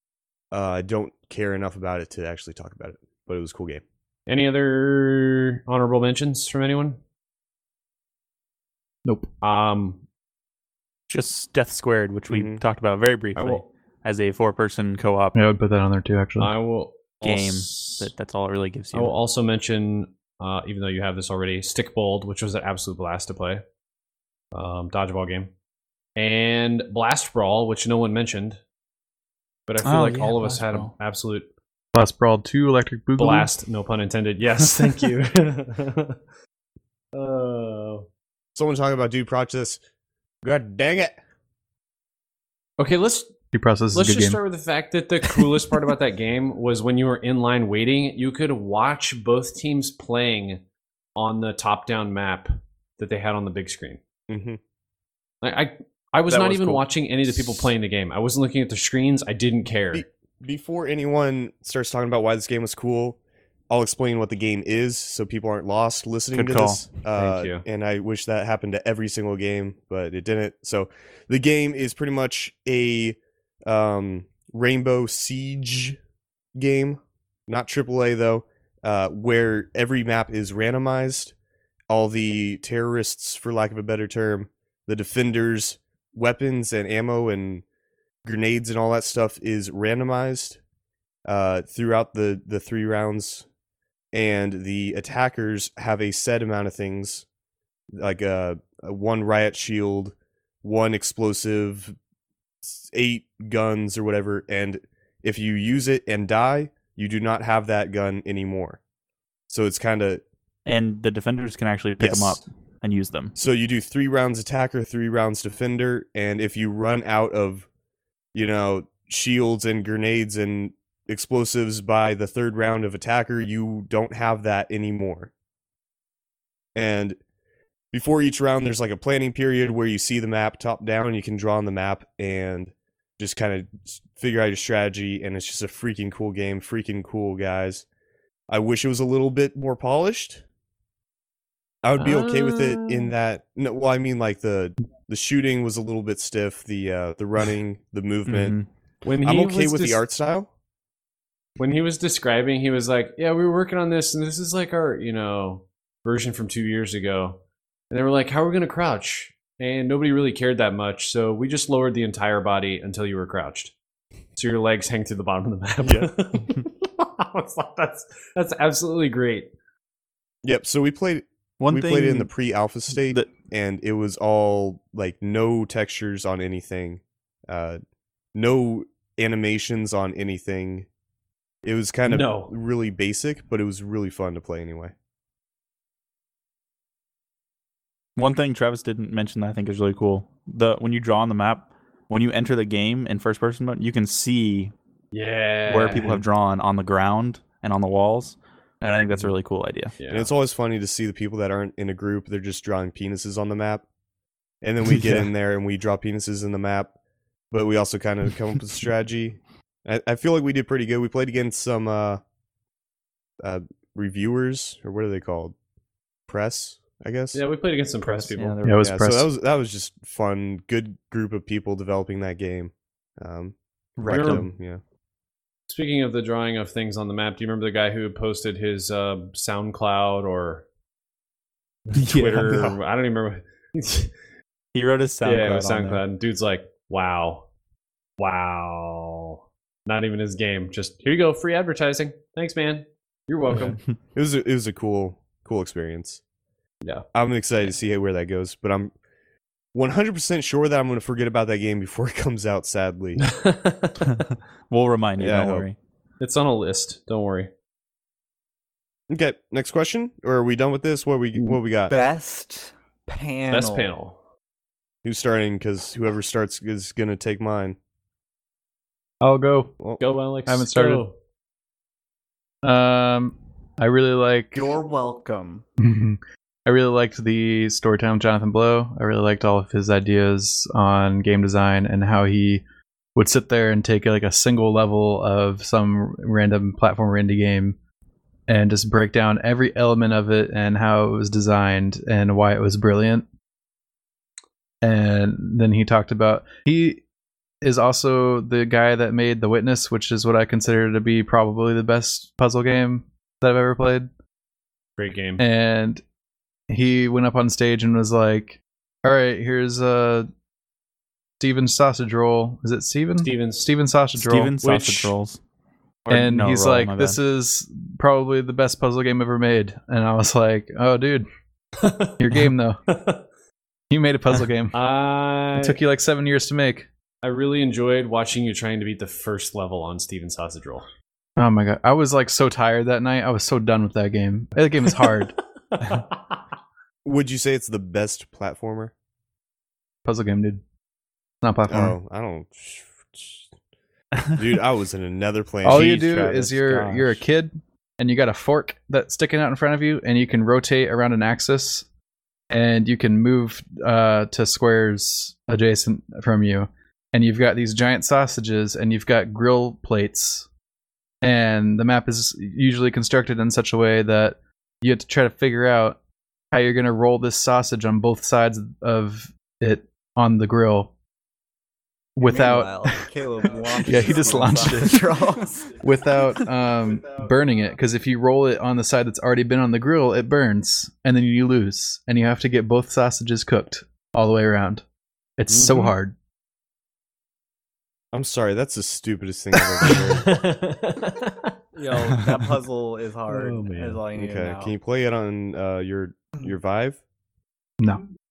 Uh, I don't care enough about it to actually talk about it, but it was a cool game. Any other honorable mentions from anyone? Nope. Um, Just Death Squared, which we Mhm. talked about very I briefly will. as a four person co op. Yeah, I would put that on there too, actually. I will Game als- But that's all it really gives I you. will also mention, uh, even though you have this already, Stickbold, which was an absolute blast to play, um, dodgeball game, and Blast Brawl, which no one mentioned, but I feel Oh, like yeah, all of us Blast had an Brawl. absolute Blast Brawl 2, Electric Boogaloo. blast. No pun intended. Yes, thank you. Oh. Someone talking about due process. God dang it! okay, let's Due process is Let's a good just game. start with the fact that the coolest part about that game was when you were in line waiting, you could watch both teams playing on the top-down map that they had on the big screen. hmm Mm-hmm. Like I, I was That not was even cool. watching any of the people playing the game. I wasn't looking at the screens. I didn't care. Be- before anyone starts talking about why this game was cool, I'll explain what the game is so people aren't lost listening to Good call. this. Uh, you. And I wish that happened to every single game, but it didn't. So the game is pretty much a um, Rainbow Siege game, not AAA though, uh, where every map is randomized. All the terrorists, for lack of a better term, the defenders, weapons and ammo and grenades and all that stuff is randomized uh, throughout the the three rounds, and the attackers have a set amount of things, like a, a one riot shield, one explosive, s- eight guns or whatever, and if you use it and die, you do not have that gun anymore. So it's kind of and the defenders can actually pick them up Yes. and use them. so you do three rounds attacker, three rounds defender, and if you run out of, you know, shields and grenades and explosives by the third round of attacker, you don't have that anymore. And before each round, there's like a planning period where you see the map top down. You can draw on the map and just kind of figure out your strategy. And it's just a freaking cool game, freaking cool guys. I wish it was a little bit more polished. I would be okay with it in Ah. that. No, well, I mean, like the the shooting was a little bit stiff. The uh, the running, the movement. Mhm. When I'm Mm-hmm. he okay was with des- the art style. When he was describing, he was like, "Yeah, we were working on this, and this is like our, you know, version from two years ago." And they were like, "How are we going to crouch?" And nobody really cared that much, so we just lowered the entire body until you were crouched, so your legs hang through the bottom of the map. I was like, "That's that's absolutely great." Yep. So we played One we thing played it in the pre-alpha state, that- and it was all like no textures on anything, uh, no animations on anything. It was kind of No. really basic, but it was really fun to play anyway. One thing Travis didn't mention that I think is really cool. The when you draw on the map, when you enter the game in first person mode, you can see Yeah, where people have drawn on the ground and on the walls. And I think Mm-hmm. that's a really cool idea. And Yeah. it's always funny to see the people that aren't in a group; they're just drawing penises on the map, and then we get Yeah. in there and we draw penises in the map, but we also kind of come up with strategy. I, I feel like we did pretty good. We played against some uh, uh, reviewers or what are they called? Press, I guess. yeah, we played against some press people. Yeah, they're- Yeah, it was yeah, press. so that was that was just fun. Good group of people developing that game. Um, Wrecked wrecked You're- them, yeah. Speaking of the drawing of things on the map, do you remember the guy who posted his uh, SoundCloud or Twitter? Yeah. or- I don't even remember. He wrote his SoundCloud. yeah, it was on there. SoundCloud. And dude's like, "Wow, wow." Not even his game. Just here you go, free advertising. Thanks, man. You're welcome. It was a, it was a cool cool experience. Yeah. I'm excited to see where that goes, but I'm 100% sure that I'm going to forget about that game before it comes out. Sadly, we'll remind you. Yeah, I don't hope. worry. it's on a list. Don't worry. okay. Next question, or are we done with this? What Mm, we what we got? Best panel. Best panel. Who's starting? Because whoever starts is going to take mine. I'll go. Well, Go, Alex. I haven't started. Go. Um, I really like. You're welcome. I really liked the story time with Jonathan Blow. I really liked all of his ideas on game design and how he would sit there and take like a single level of some random platform indie game and just break down every element of it and how it was designed and why it was brilliant. And then he talked about he is also the guy that made The Witness, which is what I consider to be probably the best puzzle game that I've ever played. Great game. And he went up on stage and was like, "All right, here's uh Steven sausage roll. Is it Steven? Steven, Steven sausage roll. Steven Sausage which- Rolls. Or- and no, he's roll, my like, "This bad. is probably the best puzzle game ever made." And I was like, "Oh, dude, your game though. You made a puzzle game. I It took you like seven years to make." I really enjoyed watching you trying to beat the first level on Steven Sausage Roll. Oh my god, I was like so tired that night. I was so done with that game. That game is hard. Would you say it's the best platformer? puzzle game, dude. It's not platform. Oh, I don't. Dude, I was in another plane. All you Jeez, do Travis, is you're gosh. you're a kid and you got a fork that's sticking out in front of you and you can rotate around an axis and you can move uh, to squares adjacent from you and you've got these giant sausages and you've got grill plates and the map is usually constructed in such a way that you have to try to figure out how you're going to roll this sausage on both sides of it on the grill without Meanwhile, Caleb launches Yeah, he just his launched it. sausage rolls. without um burning it because if you roll it on the side that's already been on the grill it burns and then you lose and you have to get both sausages cooked all the way around it's so Mhm. hard I'm sorry, that's the stupidest thing I've ever heard. Yo, that puzzle is hard. Oh, man. Is all you need to Okay, know. can you play it on uh, your your Vive? No. Then